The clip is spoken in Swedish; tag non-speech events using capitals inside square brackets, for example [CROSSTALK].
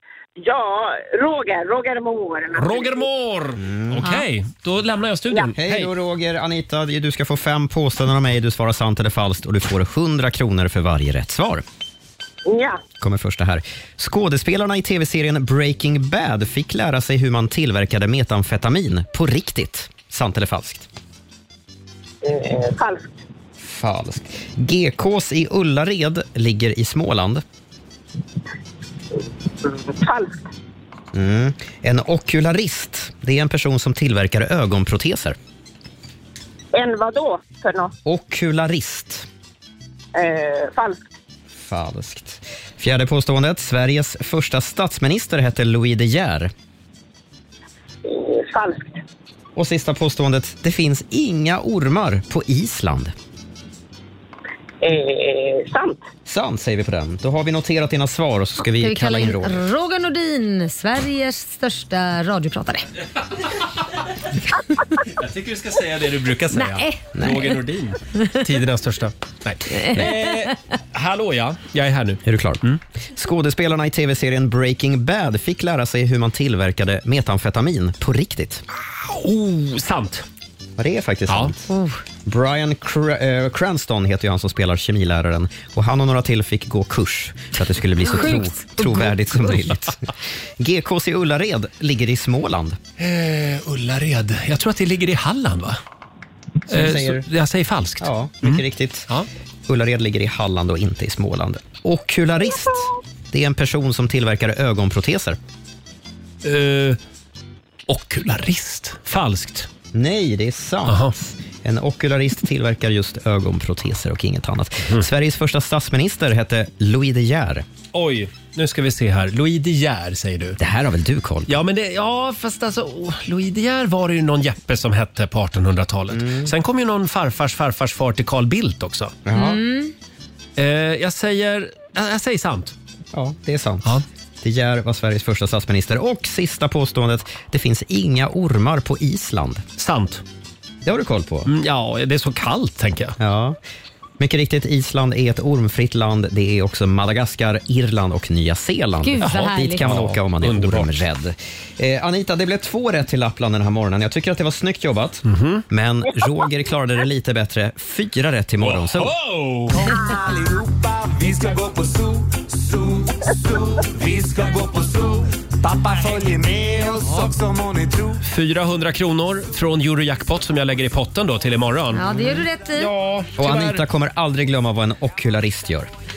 Ja, Roger. Roger Moore. Roger Moore! Okej, då lämnar jag studion. Mm. Hej då Roger, Anita. Du ska få fem påståenden av mig. Du svarar sant eller falskt och du får 100 kronor för varje rätt svar. Ja. kommer första här. Skådespelarna i tv-serien Breaking Bad fick lära sig hur man tillverkade metamfetamin på riktigt. Sant eller falskt? Eh, falskt. Falskt. GKs i Ullared ligger i Småland. Falskt. Mm. En okularist, det är en person som tillverkar ögonproteser. En vadå för något? Okularist. Eh, falskt. Falskt. Fjärde påståendet. Sveriges första statsminister hette Louis De Geer. Eh, falskt. Och sista påståendet. Det finns inga ormar på Island. Eh, sant. Sant säger vi på den. Då har vi noterat dina svar och så ska vi, Ska vi kalla in Roger. Roger Nordin, Sveriges största radiopratare. [LAUGHS] Jag tycker du ska säga det du brukar säga. Nej. Roger Nordin. Tidernas största. Nej. Eh, hallå ja, jag är här nu. Mm. Är du klar? Skådespelarna i tv-serien Breaking Bad fick lära sig hur man tillverkade metamfetamin på riktigt. Oh, sant. Oh. Ja, det är faktiskt sant. Brian Cra- eh, Cranston heter ju han som spelar kemiläraren och han och några till fick gå kurs för att det skulle bli så tro- Sjukt att gå trovärdigt som kurs. möjligt. GKs i Ullared ligger i Småland. Eh, Ullared. Jag tror att det ligger i Halland, va? Som Eh, säger- så- jag säger falskt. Mm. Ja, mycket riktigt. Ullared ligger i Halland och inte i Småland. Okularist, det är en person som tillverkar ögonproteser. Eh, okularist. Falskt. Nej, det är sant. En okularist tillverkar just ögonproteser och inget annat. Mhm. Sveriges första statsminister hette Louis De Geer. Oj, nu ska vi se här. Louis De Geer säger du. Det här har väl du koll Ja, men det, ja, fast alltså, oh, Louis De Geer var det ju någon Jeppe som hette på 1800-talet. Sen kom ju någon farfars farfars far till Carl Bildt också. Mm. Eh, jag, säger, jag, jag säger sant. Ja, det är sant. De Geer var Sveriges första statsminister. Och sista påståendet, det finns inga ormar på Island. Sant. Mm, Det har du koll på? ja, det är så kallt tänker jag. Ja. Mycket riktigt, Island är ett ormfritt land. Det är också Madagaskar, Irland och Nya Zeeland. Gud, vad härligt. dit kan man Ja, åka om man är ormrädd. Eh, Anita, det blev två rätt till Lappland den här morgonen. Jag tycker att det var snyggt jobbat. Mhm. Men Roger klarade det lite bättre. Fyra rätt till morgon. Så. Allihopa, vi ska gå på zoo, zoo, zoo. Vi ska gå på zoo. Pappa följer med oss också må ni tro. 400 kronor från Eurojackpot som jag lägger i potten då till imorgon. Ja, det gör du rätt i. Ja, Och Anita kommer aldrig glömma vad en okularist gör.